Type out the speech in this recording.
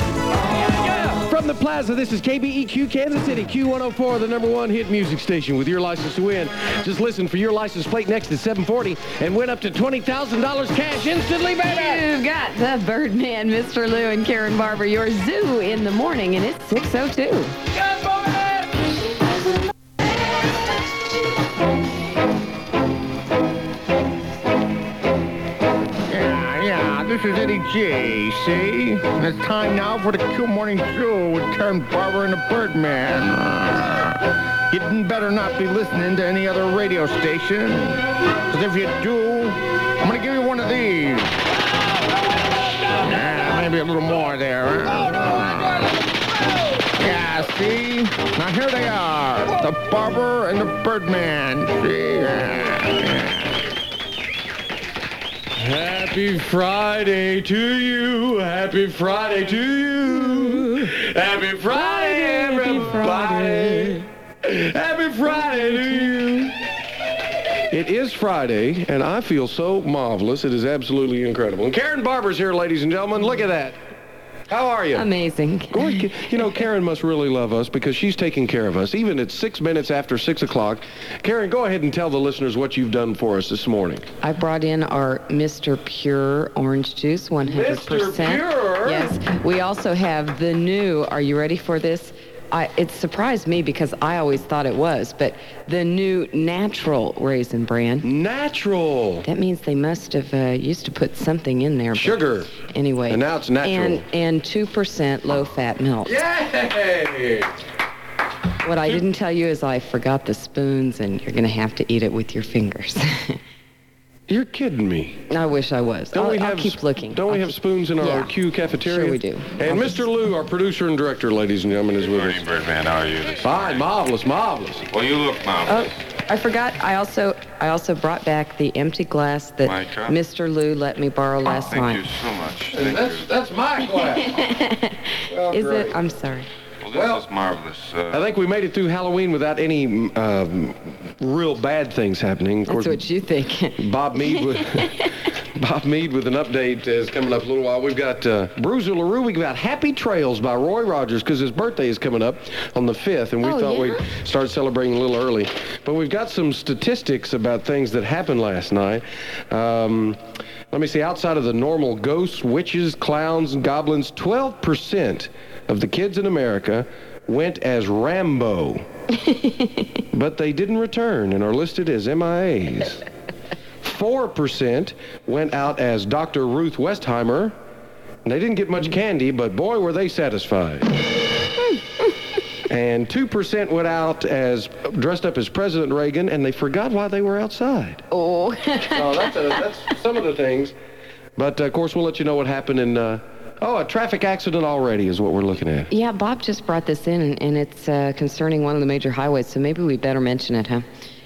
From the plaza, this is KBEQ Kansas City, Q104, the number one hit music station with your license to win. Just listen for your license plate next to 740 and win up to $20,000 cash instantly, baby! You got the Birdman, Mr. Lou and Karen Barber, your zoo in the morning, and it's 6.02. Yeah, yeah, this is Eddie J, see? And it's time now for the Q Morning Show with Karen Barber and the Birdman. You'd better not be listening to any other radio station, because if you do, I'm going to give you one of these. Yeah, maybe a little more there. Yeah, see? Now here they are, the Barber and the Birdman, see? Yeah. Happy Friday to you! Happy Friday to you! Happy Friday, everybody! Happy Friday to you! It is Friday, and I feel so marvelous. It is absolutely incredible. And Karen Barber's here, ladies and gentlemen. Look at that. How are you? Amazing. Boy, you know, Karen must really love us because she's taking care of us. Even at six minutes after six o'clock, Karen, go ahead and tell the listeners what you've done for us this morning. I brought in our Mr. Pure orange juice, 100%. Mr. Pure? Yes. We also have the new, are you ready for this? I, it surprised me because I always thought it was, but the new natural raisin bran. Natural. That means they must have uh, used to put something in there. but Sugar. Anyway. And now it's natural. And, and 2% low-fat milk. Yay! What I didn't tell you is I forgot the spoons, and you're going to have to eat it with your fingers. You're kidding me. I wish I was. Don't I'll, we I'll have keep looking. Don't we I'll have keep- spoons in our Yeah. Q cafeteria? Sure we do. And I'll Mr. Lou, our producer and director, ladies and gentlemen, is with Morning, us. Birdman. How are you? This Fine, marvelous, marvelous. well, you look Oh, marvelous. I forgot. I also I also brought back the empty glass that My God. Oh, Mr. Lou let me borrow last Thank night. you so much. And Thank that's you. that's my glass. Well, Is great. it? I'm sorry. Well, this well- is marvelous. I Uh, think we made it through Halloween without any um, real bad things happening. Of That's course, what you think. Bob Mead with Bob Mead with an update is coming up in a little while. We've got uh, Bruiser LaRue. We've got Happy Trails by Roy Rogers because his birthday is coming up on the 5th, and we Oh, thought yeah? we'd start celebrating a little early. But we've got some statistics about things that happened last night. Um, let me see. Outside of the normal ghosts, witches, clowns, and goblins, 12% of the kids in America went as Rambo. but they didn't return and are listed as MIAs. 4% went out as Dr. Ruth Westheimer. And they didn't get much candy, but boy, were they satisfied. and 2% went out as dressed up as President Reagan, and they forgot why they were outside. Oh, So that's, a, that's some of the things. But, uh, of course, we'll let you know what happened in... Uh, oh, a traffic accident already is what we're looking at. yeah. Bob just brought this in, and, and it's uh, concerning one of the major highways, so maybe we better mention it, huh?